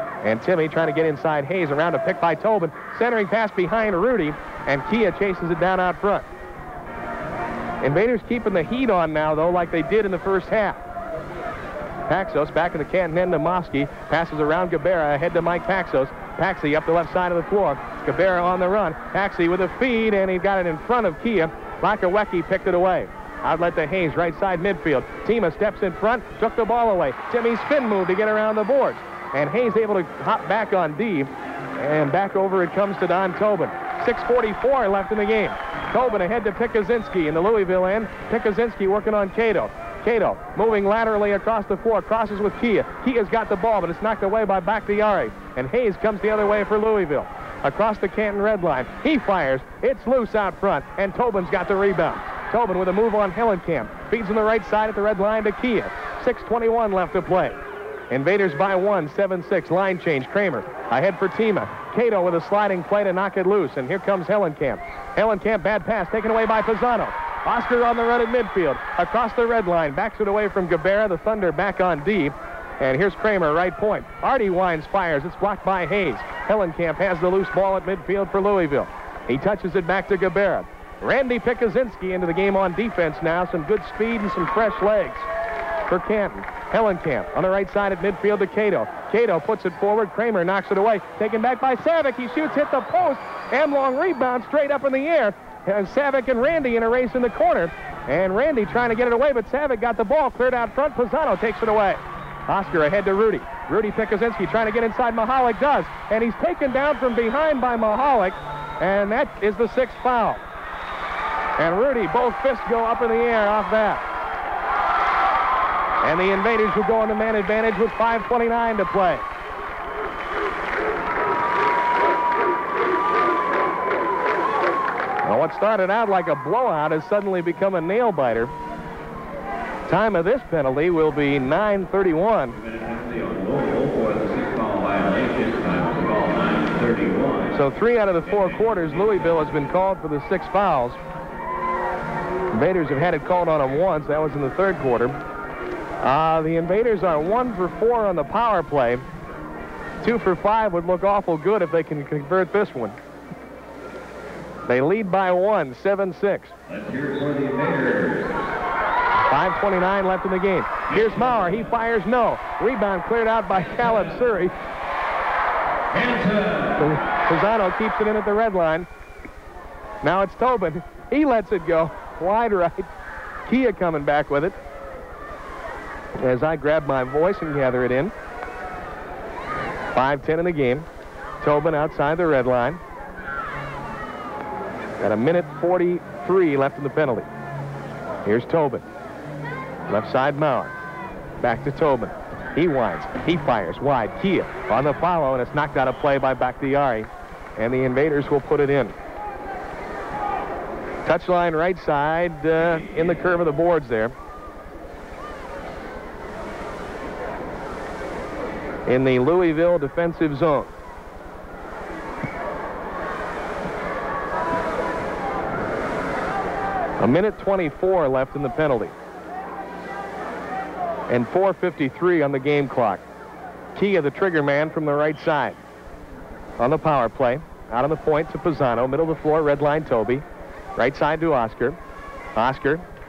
And Timmy trying to get inside Hayes around a pick by Tobin. Centering pass behind Rudy, and Kia chases it down out front. Invaders keeping the heat on now, though, like they did in the first half. Paxos back in the Canton end to Mosky. Passes around Gabarra ahead to Mike Paxos. Paxi up the left side of the floor. Gabarra on the run. Paxi with a feed, and he got it in front of Kia. Lachowecki picked it away. Outlet to Hayes, right side midfield. Tima steps in front, took the ball away. Timmy spin move to get around the boards. And Hayes able to hop back on D. And back over it comes to Don Tobin. 6.44 left in the game. Tobin ahead to Pikuzinski in the Louisville end. Pikuzinski working on Cato. Cato moving laterally across the floor, crosses with Kia. Kia's got the ball, but it's knocked away by Bakhtiari. And Hayes comes the other way for Louisville. Across the Canton red line. He fires. It's loose out front, and Tobin's got the rebound. Tobin with a move on Hellenkamp. Feeds on the right side at the red line to Kia. 6.21 left to play. Invaders by one, 7-6. Line change. Kramer ahead for Tima. Cato with a sliding play to knock it loose. And here comes Hellenkamp. Hellenkamp, bad pass, taken away by Pisano. Oscar on the run at midfield. Across the red line. Backs it away from Gabarra. The Thunder back on deep. And here's Kramer, right point. Artie Wines fires. It's blocked by Hayes. Hellenkamp has the loose ball at midfield for Louisville. He touches it back to Gabarra. Randy Pikuzinski into the game on defense now. Some good speed and some fresh legs for Canton. Hellenkamp on the right side at midfield to Cato. Cato puts it forward. Kramer knocks it away. Taken back by Savic. He shoots, hit the post. Amlong rebound straight up in the air. And Savic and Randy in a race in the corner. And Randy trying to get it away, but Savic got the ball cleared out front. Pisano takes it away. Oscar ahead to Rudy. Rudy Pikuzinski trying to get inside. Mahalik does. And he's taken down from behind by Mahalik. And that is the sixth foul. And Rudy, both fists go up in the air off that. And the Invaders will go the man advantage with 5.29 to play. Now, what started out like a blowout has suddenly become a nail biter. Time of this penalty will be 9.31. So three out of the four quarters, Louisville has been called for the six fouls. Invaders have had it called on them once. That was in the third quarter. Uh, the Invaders are one for four on the power play. Two for five would look awful good if they can convert this one. They lead by one, 7-6. Let's hear it for the Invaders. 5.29 left in the game. Here's Maurer. He fires no. Rebound cleared out by Caleb Surrey. Pisano keeps it in at the red line. Now it's Tobin. He lets it go. Wide right. Kia coming back with it. As I grab my voice and gather it in. 5-10 in the game. Tobin outside the red line. Got a minute 43 left in the penalty. Here's Tobin. Left side Maurer. Back to Tobin. He winds. He fires wide. Kia on the follow, and it's knocked out of play by Bakhtiari. And the Invaders will put it in. Touchline right side uh, in the curve of the boards there. In the Louisville defensive zone. A minute 24 left in the penalty. And 4.53 on the game clock. Kia, the trigger man from the right side. On the power play. Out on the point to Pisano. Middle of the floor, red line Toby. Right side to Oscar. Oscar